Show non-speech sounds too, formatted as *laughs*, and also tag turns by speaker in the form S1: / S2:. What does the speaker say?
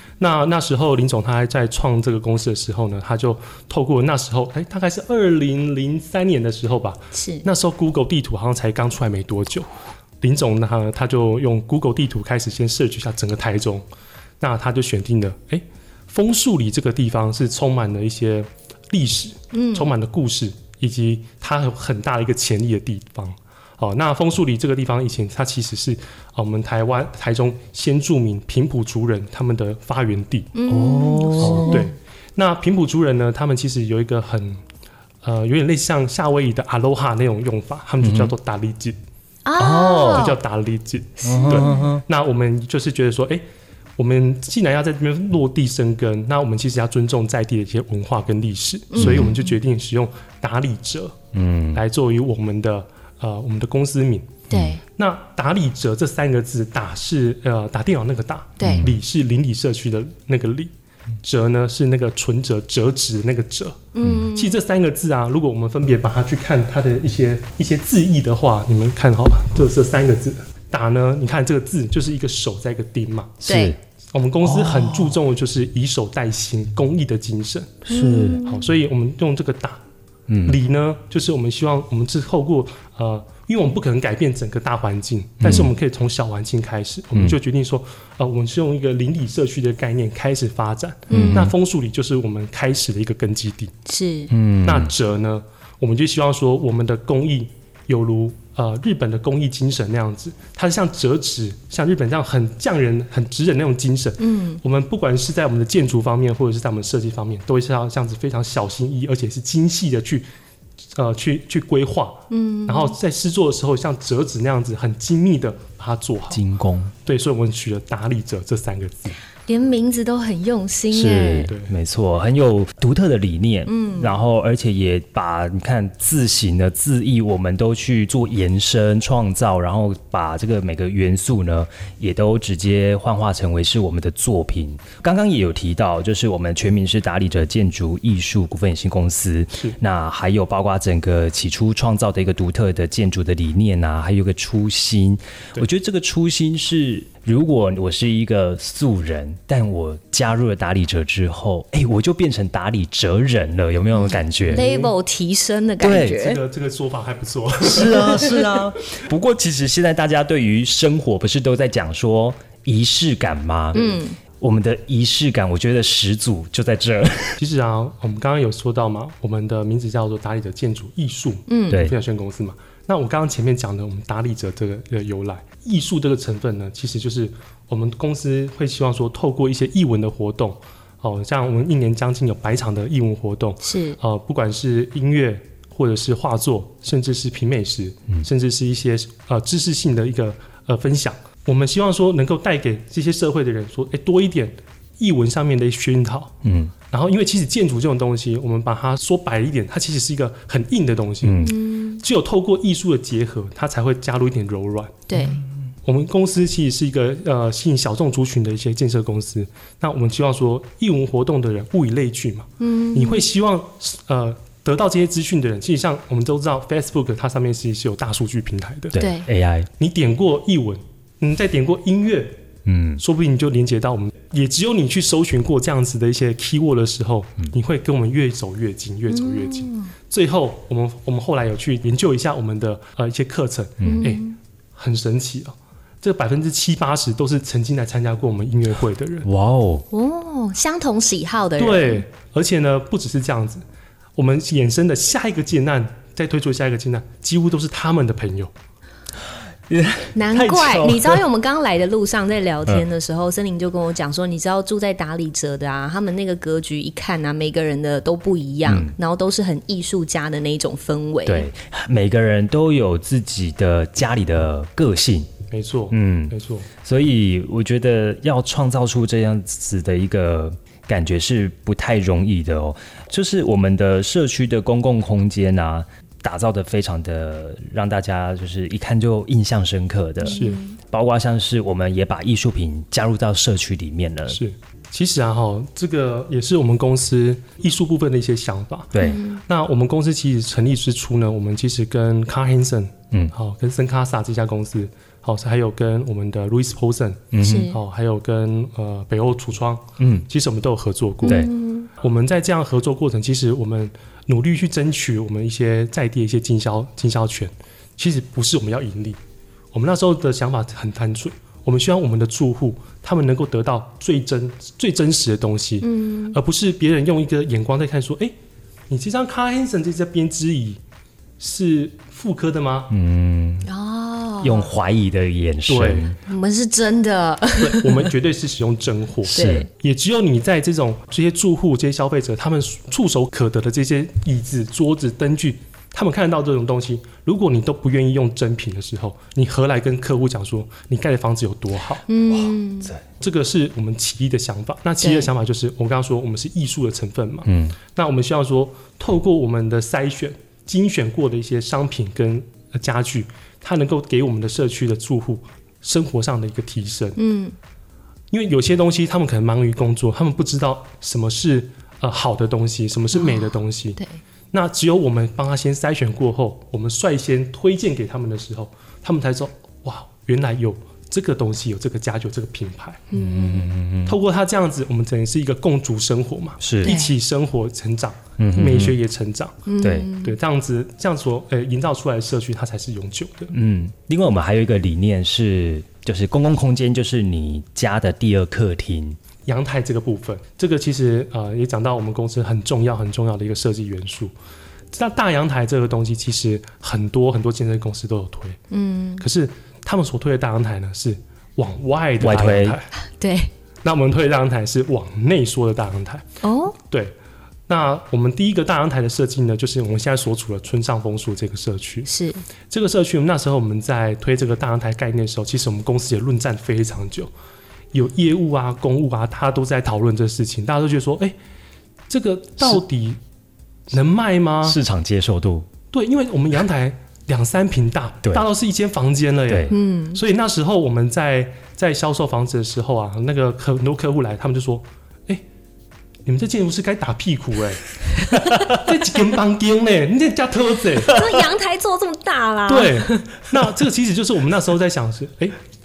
S1: 那那时候林总他还在创这个公司的时候呢，他就透过那时候，哎、大概是二零零三年的时候吧，
S2: 是，
S1: 那时候 Google 地图好像才刚出来没多久，林总呢他他就用 Google 地图开始先 search 一下整个台中，那他就选定了，哎、枫树里这个地方是充满了一些历史，嗯，充满了故事，以及它有很大的一个潜力的地方。哦，那枫树里这个地方以前它其实是啊我们台湾台中先住民平埔族人他们的发源地，
S3: 哦，
S1: 对，那平埔族人呢，他们其实有一个很呃，有点类似像夏威夷的阿罗哈那种用法，他们就叫做达利吉，
S2: 哦
S1: 就
S3: 嗯
S1: 叫达利吉。对，那我们就是觉得说，哎、我们既然要在这边落地生根，那我们其实要尊重在地的一些文化跟历史，所以我们就决定使用达里者
S3: 嗯，
S1: 来作为我们的呃我们的公司名。
S2: 对
S1: 那打理者这三个字，打是呃打电脑那个打，
S2: 对
S1: 理是邻里社区的那个理，折呢是那个存折折纸的那个折，嗯，其实这三个字啊，如果我们分别把它去看它的一些一些字义的话，你们看好吧，就这三个字，打呢，你看这个字就是一个手在一个丁嘛，
S3: 是
S2: 对
S1: 我们公司很注重的就是以手代心，公益的精神，
S3: 是，
S1: 好，所以我们用这个打。
S3: 嗯
S1: 理呢，就是我们希望我们是透过呃，因为我们不可能改变整个大环境，但是我们可以从小环境开始，我们就决定说，呃，我们是用一个邻里社区的概念开始发展。嗯，那枫树里就是我们开始的一个根基地。
S2: 是，
S3: 嗯，
S1: 那哲呢，我们就希望说，我们的工艺有如呃日本的工艺精神那样子，它是像折纸，像日本这样很匠人、很直人那种精神。嗯，我们不管是在我们的建筑方面，或者是在我们设计方面，都会是要这样子非常小心翼翼，而且是精细的去。呃，去去规划，嗯，然后在施作的时候，像折纸那样子，很精密的把它做好。
S3: 精工，
S1: *laughs* 对，所以我们取了“打理者”这三个字。
S2: 连名字都很用心哎
S3: 是。
S1: 对，
S3: 没错，很有独特的理念，嗯，然后而且也把你看字形的字义，我们都去做延伸创造，然后把这个每个元素呢，也都直接幻化成为是我们的作品。刚刚也有提到，就是我们全名是打理者建筑艺术股份有限公司，那还有包括整个起初创造的一个独特的建筑的理念啊，还有一个初心，我觉得这个初心是如果我是一个素人，但我加入了打理者之后，哎，我就变成打理哲人了，有没有那种感觉？
S2: *laughs* label 提升的感
S3: 对
S1: 这
S2: 觉，
S1: 个这个说法还不错。 *laughs*
S3: 是啊，是啊。 *laughs* 不过其实现在大家对于生活不是都在讲说仪式感吗？嗯，我们的仪式感，我觉得始祖就在这儿。
S1: 其实啊，我们刚刚有说到嘛，我们的名字叫做打理者建筑艺术，
S3: *laughs*
S1: 嗯，
S3: 对
S1: 非有限公司嘛。那我刚刚前面讲的，我们打理者这个的由来，艺术这个成分呢，其实就是我们公司会希望说，透过一些艺文的活动，哦，像我们一年将近有百场的艺文活动，
S2: 是
S1: 呃，不管是音乐或者是画作，甚至是品美食，甚至是一些呃知识性的一个呃分享，我们希望说能够带给这些社会的人说，哎，多一点译文上面的熏陶，
S3: 嗯
S1: 然后，因为其实建筑这种东西，我们把它说白一点，它其实是一个很硬的东西。只有透过艺术的结合，它才会加入一点柔软。
S2: 对，
S3: 嗯
S1: 我们公司其实是一个呃吸引小众族群的一些建设公司。那我们希望说，艺文活动的人物以类聚嘛。嗯，你会希望呃得到这些资讯的人，其实像我们都知道，Facebook 它上面是是有大数据平台的。
S3: 对
S2: 对
S3: AI，
S1: 你点过艺文，你再点过音乐，
S3: 嗯，
S1: 说不定你就连接到我们。也只有你去搜寻过这样子的一些 keyword 的时候，
S3: 嗯
S1: 你会跟我们越走越近，越走越近。最后，我们我们后来有去研究一下我们的呃一些课程，哎、
S3: 嗯
S1: 很神奇哦，这百分之七八十都是曾经来参加过我们音乐会的人。
S3: 哇哦，
S2: 哦，相同喜好的人，
S1: 对，而且呢，不只是这样子，我们衍生的下一个建案，再推出下一个建案，几乎都是他们的朋友。
S2: 难
S3: 太
S2: 怪
S3: 巧了嗯
S2: 你知道，因为我们刚来的路上在聊天的时候，森林就跟我讲说，你知道住在打理者的啊，他们那个格局一看啊，每个人的都不一样，然后都是很艺术家的那一种氛围。
S3: 嗯对，每个人都有自己的家里的个性，
S1: 没错，
S3: 嗯
S1: 没错，
S3: 所以我觉得要创造出这样子的一个感觉是不太容易的哦。就是我们的社区的公共空间啊，打造的非常的让大家就是一看就印象深刻的，
S1: 是。
S3: 包括像是我们也把艺术品加入到社区里面了，
S1: 是，其实啊哈，这个也是我们公司艺术部分的一些想法。
S3: 对，
S1: 那我们公司其实成立之初呢，我们其实跟 Car Hansen，
S3: 嗯
S1: 好，跟 s e n k a s a 这家公司，好，还有跟我们的 Louis Posen，
S2: 是，
S1: 好，还有跟呃北欧橱窗，
S3: 嗯，
S1: 其实我们都有合作过。
S3: 对，
S1: 我们在这样合作过程，其实我们努力去争取我们一些在地的一些经销经销权，其实不是我们要盈利，我们那时候的想法很单纯，我们希望我们的住户他们能够得到最真最真实的东西，嗯，而不是别人用一个眼光在看说，哎、你这张 Car Hansen 这支编织椅是妇科的吗？
S2: 哦，
S3: 用怀疑的眼
S1: 对
S3: 神，
S2: 我们是真的，
S1: 对，我们绝对是使用真
S3: *laughs*
S1: 货，
S3: 是
S1: 也只有你在这种这些住户、这些消费者，他们触手可得的这些椅子、桌子、灯具，他们看得到这种东西，如果你都不愿意用真品的时候，你何来跟客户讲说你盖的房子有多好？
S2: 嗯，
S1: 这个是我们其一的想法。那其一的想法就是，我刚刚说我们是艺术的成分嘛，
S3: 嗯，
S1: 那我们需要说，透过我们的筛选、精选过的一些商品跟呃家具，它能够给我们的社区的住户生活上的一个提升。
S2: 嗯，
S1: 因为有些东西他们可能忙于工作，他们不知道什么是呃好的东西，什么是美的东西。
S2: 对，
S1: 那只有我们帮他先筛选过后，我们率先推荐给他们的时候，他们才说哇，原来有这个东西，有这个家具，有这个品牌。嗯嗯嗯。透过他这样子，我们等于是一个共筑生活嘛，
S3: 是
S1: 一起生活成长，
S3: 嗯哼
S1: 美学也成长。
S3: 对。
S1: 对，这样子这样所呃营造出来的社区，它才是永久的。
S3: 嗯，另外我们还有一个理念是，就是公共空间就是你家的第二客厅，
S1: 阳台这个部分，这个其实呃也讲到我们公司很重要很重要的一个设计元素。那大阳台这个东西，其实很多很多健身公司都有推，嗯，可是他们所推的大阳台呢是往外的
S3: 外
S1: 大
S3: 推
S1: 阳台，
S2: 对，
S1: 那我们推的大阳台是往内缩的大阳台。
S2: 哦，
S1: 对，那我们第一个大阳台的设计呢，就是我们现在所处的村上枫树这个社
S2: *laughs*
S1: 区。
S2: 是，
S1: 这个社区，那时候我们在推这个大阳台概念的时候，其实我们公司也论战非常久，有业务啊、公务啊，他都在讨论这事情，大家都觉得说，哎、这个到底能卖吗？
S3: 市场接受度，
S1: 对，因为我们阳台两三平大，
S3: 对
S1: 大到是一间房间了耶
S3: 对。，
S2: 嗯，
S1: 所以那时候我们在在销售房子的时候啊，那个客很多客户来，他们就说：“哎、你们这建筑师该打屁股哎、 *laughs* 这几间房间呢，你这家偷子、欸。
S2: 这阳台做这么大啦，，
S1: 对，那这个其实就是我们那时候在想是，哎、